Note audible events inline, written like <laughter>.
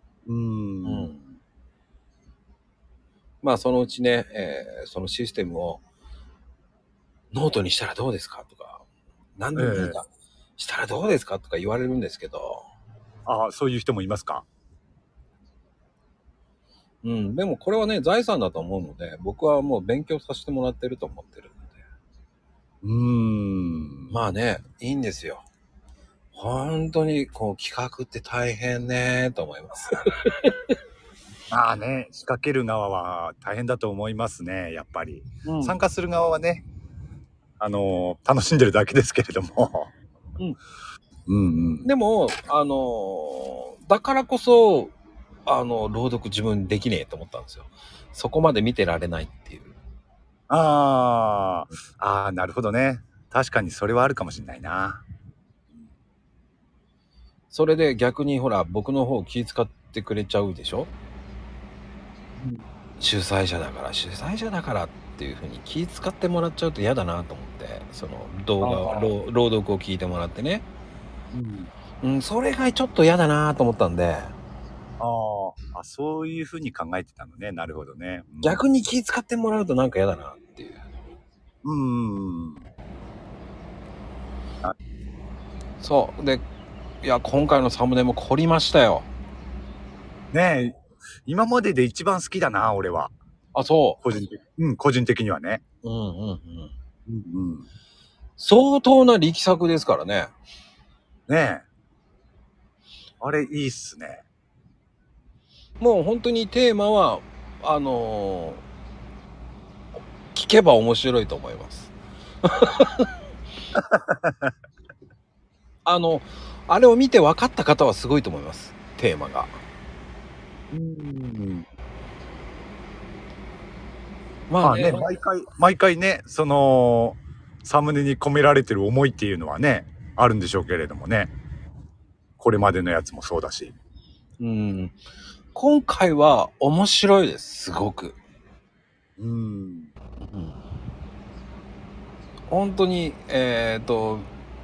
うーん。うんまあ、そのうちね、えーそのシステムをノートにしたらどうですかとか、何でもいいか、したらどうですかとか言われるんですけど、ああ、そういう人もいますか。うん、でもこれはね、財産だと思うので、僕はもう勉強させてもらってると思ってるので。うーん。まあね、いいんですよ。本当に、こう、企画って大変ねと思います。まあね、仕掛ける側は大変だと思いますね、やっぱり。うん参加する側はね、あのー楽しんでるだけですけれども。うん。うんうん。でも、あのーだからこそ、あの、朗読自分できねえと思ったんですよ。そこまで見てられないっていう。ああ、ああ、なるほどね。確かにそれはあるかもしれないな。それで逆にほら、僕の方気遣ってくれちゃうでしょ、うん主催者だから、主催者だからっていうふうに気遣ってもらっちゃうと嫌だなと思って、その動画あを、ー朗朗読を聞いてもらってね。うん、うん、それがちょっと嫌だなと思ったんで、あーあ、そういうふうに考えてたのね。なるほどね。うん逆に気遣ってもらうとなんか嫌だなっていう。うん。そう。で、いや、今回のサムネも凝りましたよ。ねえ、今までで一番好きだな、俺は。あ、そ個人的うん、個人的にはね。う。うんうんうん。うん、うん。相当な力作ですからね。ねえ。あれ、いいっすね。もう本当にテーマは、あのー聞けば面白いと思い <laughs> ます。あの、あれを見て分かった方はすごいと思います。テーマが。うん。ままああねね、、毎回、毎回ね、その、サムネに込められてる思いっていうのはね、あるんでしょうけれどもね。これまでのやつもそうだし。うん。今回は面白いです。すごく。うん。本当にえっ、と